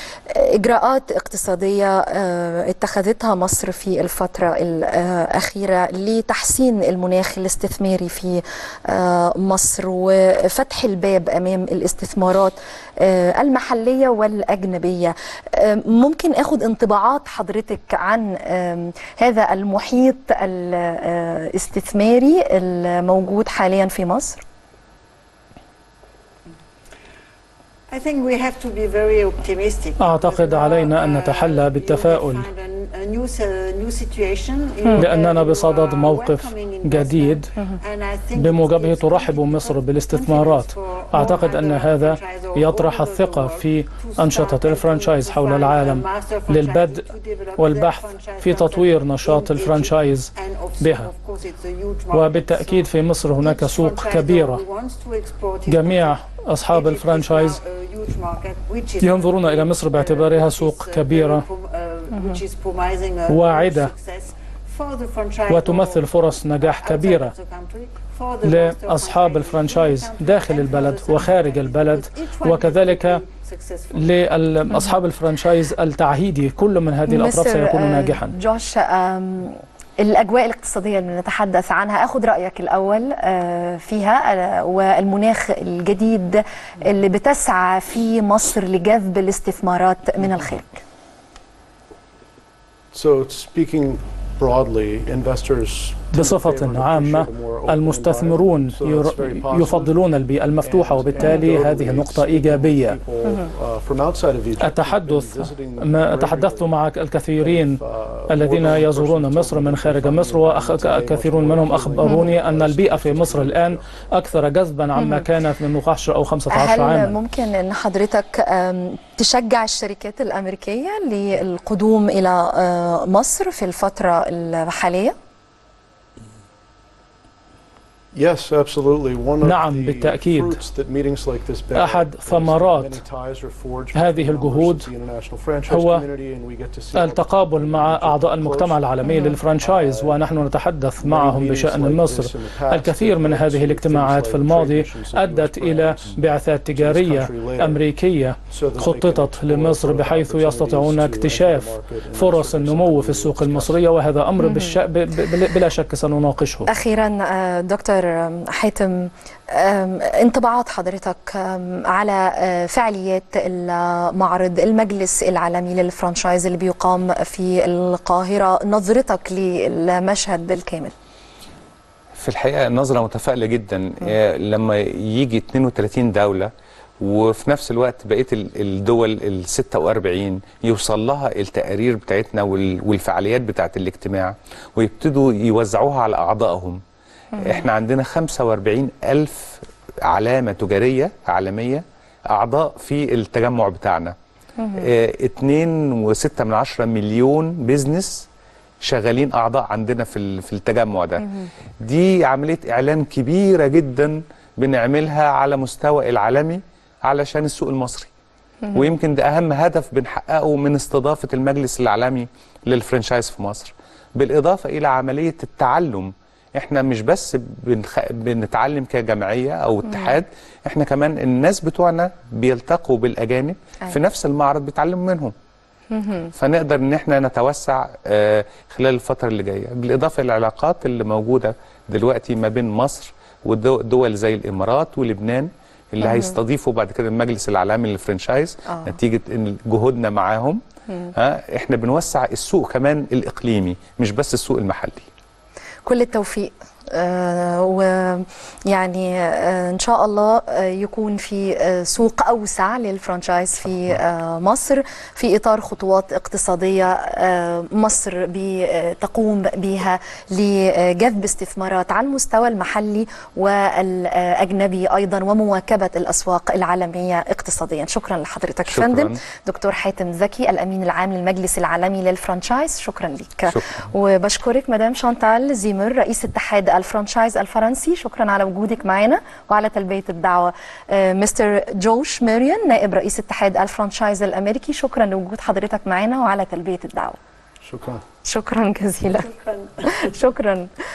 إجراءات اقتصادية اتخذتها مصر في الفترة الأخيرة لتحسين المناخ الاستثماري في مصر وفتح الباب أمام الاستثمارات المحلية والأجنبية. ممكن اخد انطباعات حضرتك عن هذا المحيط الاستثماري الموجود حاليا في مصر I think we have to be very optimistic. أعتقد علينا أن نتحلى بالتفاؤل لأننا where you بصدد موقف جديد. Think بموجبه ترحب مصر بالاستثمارات. أعتقد أن هذا يطرح الثقة في أنشطة الفرانشايز حول العالم للبدء والبحث في تطوير نشاط الفرانشايز بها. وبالتأكيد في مصر هناك سوق كبيرة. جميع أصحاب الفرانشايز ينظرون إلى مصر باعتبارها سوق كبيرة. واعدة وتمثل فرص نجاح كبيرة لأصحاب الفرانشايز داخل البلد وخارج البلد وكذلك لأصحاب الفرانشايز التعهيدي كل من هذه الأطراف سيكون آه، ناجحا. جوش الأجواء الاقتصادية اللي نتحدث عنها. أخذ رأيك الأول آه، فيها آه، والمناخ الجديد اللي بتسعى في مصر لجذب الاستثمارات من الخارج. So speaking broadly, investors بصفة عامة المستثمرون يفضلون البيئة المفتوحة وبالتالي هذه نقطة إيجابية. أتحدث ما تحدثت مع الكثيرين الذين يزورون مصر من خارج مصر وكثيرون منهم أخبروني أن البيئة في مصر الآن أكثر جذبا عما كانت منذ 10 أو 15 هل عاما. ممكن أن حضرتك تشجع الشركات الأمريكية للقدوم إلى آه، مصر في الفترة الحالية؟ Yes, absolutely. One of نعم، the بالتأكيد. fruits that meetings like this bear أحد ثمرات هذه الجهود هو community, and we get to see التقابل مع أعضاء المجتمع العالمي للفرانشايز ونحن نتحدث معهم بشأن مصر. الكثير من هذه الاجتماعات في الماضي أدت إلى بعثات تجارية أمريكية خططت لمصر بحيث يستطيعون اكتشاف فرص النمو في السوق المصرية وهذا أمر. بلا شك سنناقشه. أخيرا آه، دكتور حاتم انطباعات حضرتك على فعاليات المعرض المجلس العالمي للفرانشايز اللي بيقام في القاهرة. نظرتك للمشهد بالكامل. في الحقيقة نظرة متفائلة جدا. لما يجي 32 دولة وفي نفس الوقت بقيه ال- الدول ال 46 يوصل لها التقارير بتاعتنا وال- والفعاليات بتاعت الاجتماع ويبتدوا يوزعوها على أعضائهم. إحنا عندنا 45 ألف علامة تجارية عالمية أعضاء في التجمع بتاعنا. آه، اتنين وستة من عشرة مليون بيزنس شغالين أعضاء عندنا في في التجمع ده. دي عملية إعلان كبيرة جدا بنعملها على مستوى العالمي علشان السوق المصري. ويمكن ده أهم هدف بنحققه من استضافة المجلس العالمي للفرنشايز في مصر. بالإضافة إلى عملية التعلم إحنا مش بس بنخ... بنتعلم كجمعية أو اتحاد إحنا كمان الناس بتوعنا بيلتقوا بالأجانب أيوة. في نفس المعرض بيتعلموا منهم. فنقدر إن إحنا نتوسع آه، خلال الفترة اللي جاية. بالإضافة للعلاقات اللي موجودة دلوقتي ما بين مصر ودول زي الإمارات ولبنان اللي هيستضيفوا بعد كده المجلس العالمي للفرنشايز آه. نتيجة إن جهودنا معاهم. ها إحنا بنوسع السوق كمان الإقليمي مش بس السوق المحلي. كل التوفيق. ويعني آه، إن شاء الله آه، يكون في آه، سوق أوسع للفرانشايز في آه، مصر في إطار خطوات اقتصادية آه، مصر بتقوم بها لجذب استثمارات على المستوى المحلي والأجنبي أيضا ومواكبة الأسواق العالمية اقتصاديا. شكرا لحضرتك شكراً. فندم. دكتور حاتم زكي الأمين العام للمجلس العالمي للفرانشايز. شكرا لك شكراً. وبشكرك مدام شانتال زيمر رئيس اتحاد الفرانشايز الفرنسي. شكرا على وجودك معنا. وعلى تلبية الدعوة آه، مستر جوش ميريان نائب رئيس اتحاد الفرانشايز الأمريكي. شكرا لوجود حضرتك معنا. وعلى تلبية الدعوة. شكرا. شكرا جزيلا. شكرا.